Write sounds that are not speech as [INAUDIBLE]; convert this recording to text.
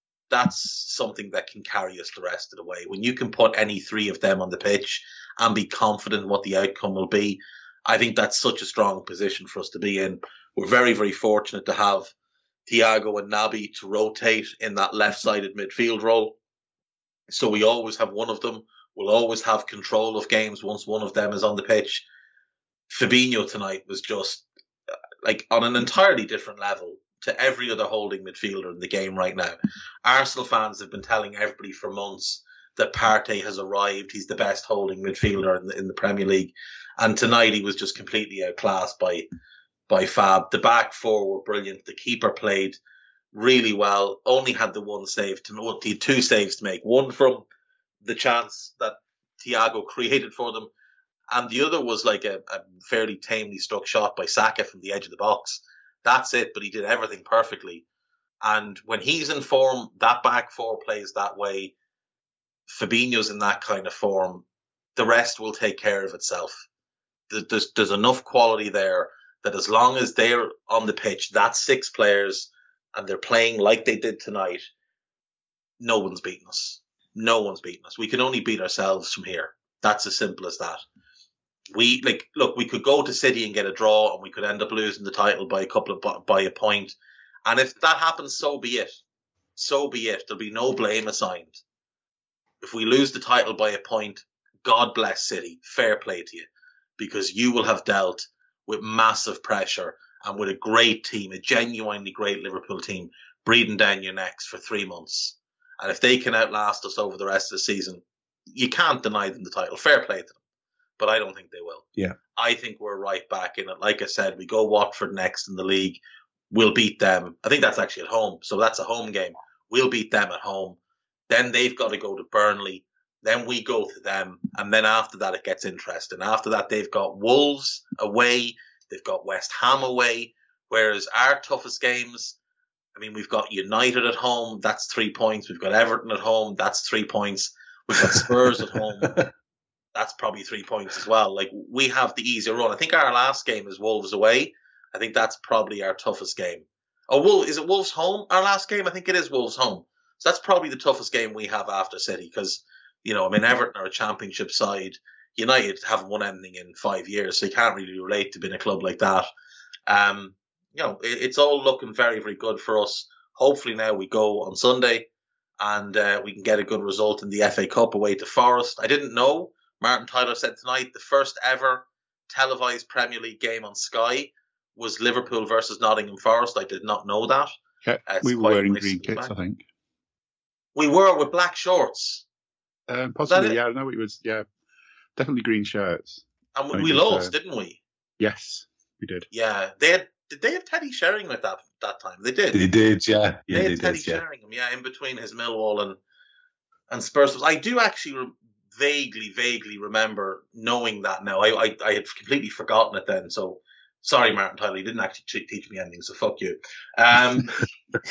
that's something that can carry us the rest of the way. When you can put any three of them on the pitch and be confident what the outcome will be, I think that's such a strong position for us to be in. We're very, very fortunate to have Thiago and Naby to rotate in that left-sided midfield role. So we always have one of them. We'll always have control of games once one of them is on the pitch. Fabinho tonight was just like on an entirely different level to every other holding midfielder in the game right now. Arsenal fans have been telling everybody for months that Partey has arrived. He's the best holding midfielder in the, in the Premier League, and tonight he was just completely outclassed by by Fab. The back four were brilliant. The keeper played really well. Only had the one save to the two saves to make. One from the chance that Thiago created for them, and the other was like a, a fairly tamely struck shot by Saka from the edge of the box. That's it, but he did everything perfectly. And when he's in form, that back four plays that way. Fabinho's in that kind of form. The rest will take care of itself. There's, there's enough quality there that as long as they're on the pitch, that's six players, and they're playing like they did tonight, no one's beating us. No one's beating us. We can only beat ourselves from here. That's as simple as that we like look, we could go to City and get a draw, and we could end up losing the title by a couple of by a point. And if that happens, so be it. So be it. There'll be no blame assigned. If we lose the title by a point, God bless City. Fair play to you, because you will have dealt with massive pressure and with a great team, a genuinely great Liverpool team, breathing down your necks for three months. And if they can outlast us over the rest of the season, you can't deny them the title. Fair play to them. But I don't think they will. Yeah. I think we're right back in it. Like I said, we go Watford next in the league. We'll beat them. I think that's actually at home. So that's a home game. We'll beat them at home. Then they've got to go to Burnley. Then we go to them. And then after that, it gets interesting. After that, they've got Wolves away. They've got West Ham away. Whereas our toughest games, I mean, we've got United at home. That's three points. We've got Everton at home. That's three points. We've got Spurs at home. [LAUGHS] That's probably three points as well. Like we have the easier run. I think our last game is Wolves away. I think that's probably our toughest game. Oh, Wolves, is it Wolves home? Our last game? I think it is Wolves home. So that's probably the toughest game we have after City because, you know, I mean, Everton are a championship side. United haven't won anything in five years, so you can't really relate to being a club like that. Um, you know, it, it's all looking very, very good for us. Hopefully now we go on Sunday and uh, we can get a good result in the FA Cup away to Forest. I didn't know. Martin Tyler said tonight the first ever televised Premier League game on Sky was Liverpool versus Nottingham Forest. I did not know that. Yeah, Uh, we were quite wearing green kits, back. I think. We were with black shorts, Um, that possibly, it? yeah. I know it was, yeah, definitely green shirts. and we, we think so. lost, didn't we? Yes, we did. Yeah, they had. Did they have Teddy Sheringham at that that time? They did. They did, yeah. Yeah, they they, had Teddy did, yeah. Sheringham, yeah, in between his Millwall and and Spurs. I do actually re- vaguely, vaguely remember knowing that. Now, I, I I had completely forgotten it then. So sorry, Martin Tyler, you didn't actually te- teach me anything. So fuck you. Um,